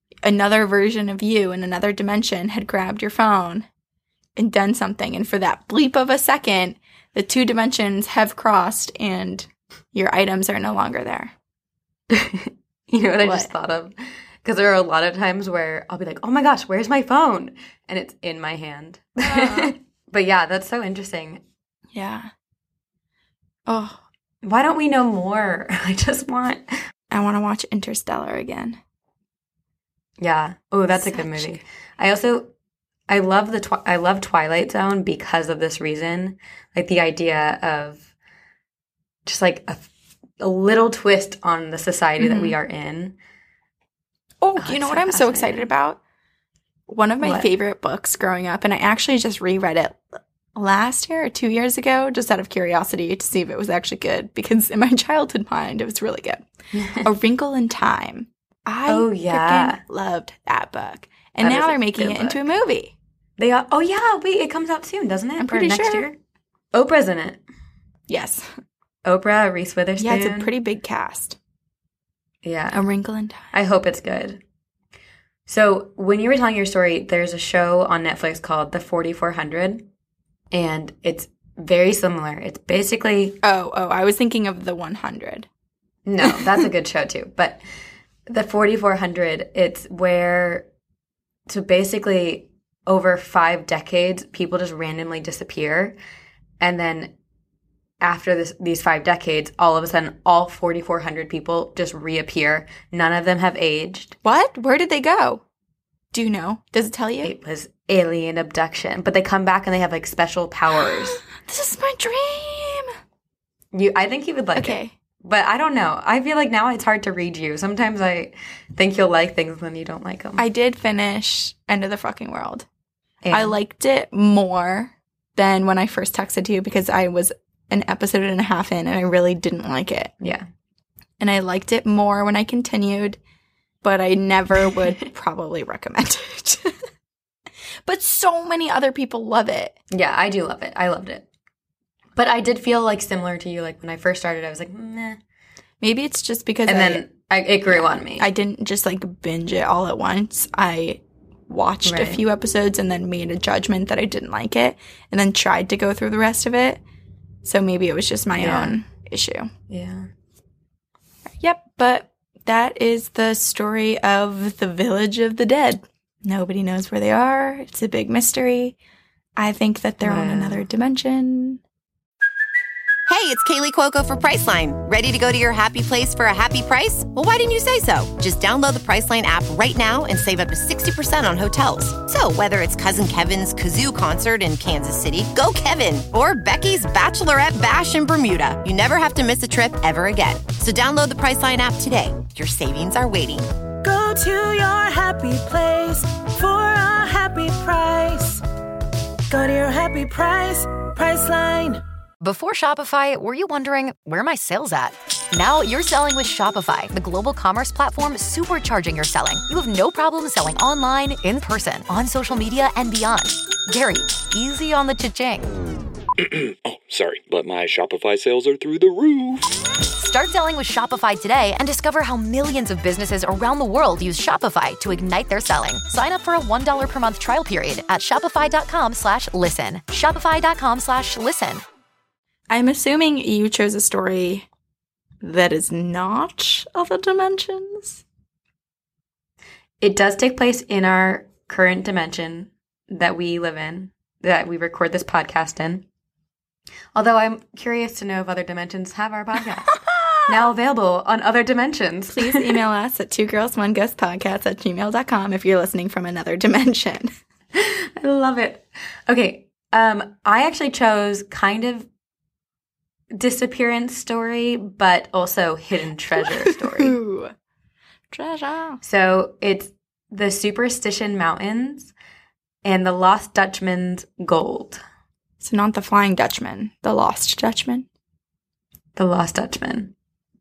another version of you in another dimension had grabbed your phone and done something and for that bleep of a second the two dimensions have crossed and your items are no longer there You know what I just thought of? Because there are a lot of times where I'll be like, oh my gosh, where's my phone? And it's in my hand. Ah. but yeah, that's so interesting. yeah oh Why don't we know more? I just want. i want to watch interstellar again Yeah. Oh, that's a good movie. I also, I love the, twi- I love Twilight Zone because of this reason. Like the idea of just like a, a little twist on the society that we Mhm. are in. oh, Oh, you know what i'm so excited about one of my What? favorite books growing up and i actually just reread it last year or two years ago, just out of curiosity to see if it was actually good, because in my childhood mind, it was really good. A Wrinkle in Time. I Oh, yeah. loved that book. And That now they're making it into a movie. They are, oh yeah, wait, it comes out soon, doesn't it? I'm pretty next sure. year. Oprah's in it. Yes. Oprah, Reese Witherspoon. Yeah, it's a pretty big cast. yeah. A Wrinkle in Time. I hope it's good. So, when you were telling your story, there's a show on Netflix called The 4400, and it's very similar. It's basically, Oh, oh, I was thinking of the 100. no, that's a good show too, but The 4400, it's where, so basically, over five decades, people just randomly disappear. And then after this, these five decades, all of a sudden, all 4,400 people just reappear. None of them have aged. What? Where did they go? Do you know? Does it tell you? it was alien abduction, but they come back and they have like special powers. This is my dream. you, I think you would like it, Okay. but I don't know. I feel like now it's hard to read you. Sometimes I think you'll like things when you don't like them. I did finish End of the Fucking World. And- I liked it more than when I first texted to you because I was an episode and a half in and I really didn't like it. yeah, And I liked it more when I continued, but I never would probably recommend it. but so many other people love it. yeah, I do love it. I loved it, but I did feel like similar to you. Like when I first started, I was like, meh, Maybe it's just because and I, then I, it grew on me. I didn't just like binge it all at once. I watched a few episodes and then made a judgment that I didn't like it and then tried to go through the rest of it. So maybe it was just my Yeah. own issue. yeah, Yep, but that is the story of the Village of the Dead. Nobody knows where they are. It's a big mystery. I think that they're on another dimension. Hey, it's Kaley Cuoco for Priceline. Ready to go to your happy place for a happy price? Well, why didn't you say so? Just download the Priceline app right now and save up to 60% on hotels. So, whether it's Cousin Kevin's Kazoo concert in Kansas City, go Kevin, or Becky's Bachelorette Bash in Bermuda, you never have to miss a trip ever again. So, download the Priceline app today. Your savings are waiting. Go to your happy place for a happy price. Go to your happy price, Priceline. Before Shopify, were you wondering where my sales at? Now you're selling with Shopify, the global commerce platform supercharging your selling. You have no problem selling online, in person, on social media, and beyond. Gary, easy on the cha-ching. oh, sorry, but my Shopify sales are through the roof. Start selling with Shopify today and discover how millions of businesses around the world use Shopify to ignite their selling. Sign up for a $1 per month trial period at shopify.com slash listen. Shopify.com slash listen. I'm assuming you chose a story that is not other dimensions. it does take place in our current dimension that we live in, that we record this podcast in. Although I'm curious to know if other dimensions have our podcast. now available on other dimensions. Please email us at two girls one ghost podcast at gmail.com if you're listening from another dimension. I love it. Okay. Um, I actually chose kind of disappearance story, but also hidden treasure story. Treasure. So it's the Superstition Mountains and the Lost Dutchman's Gold. So not the Flying Dutchman, the Lost Dutchman. The Lost Dutchman.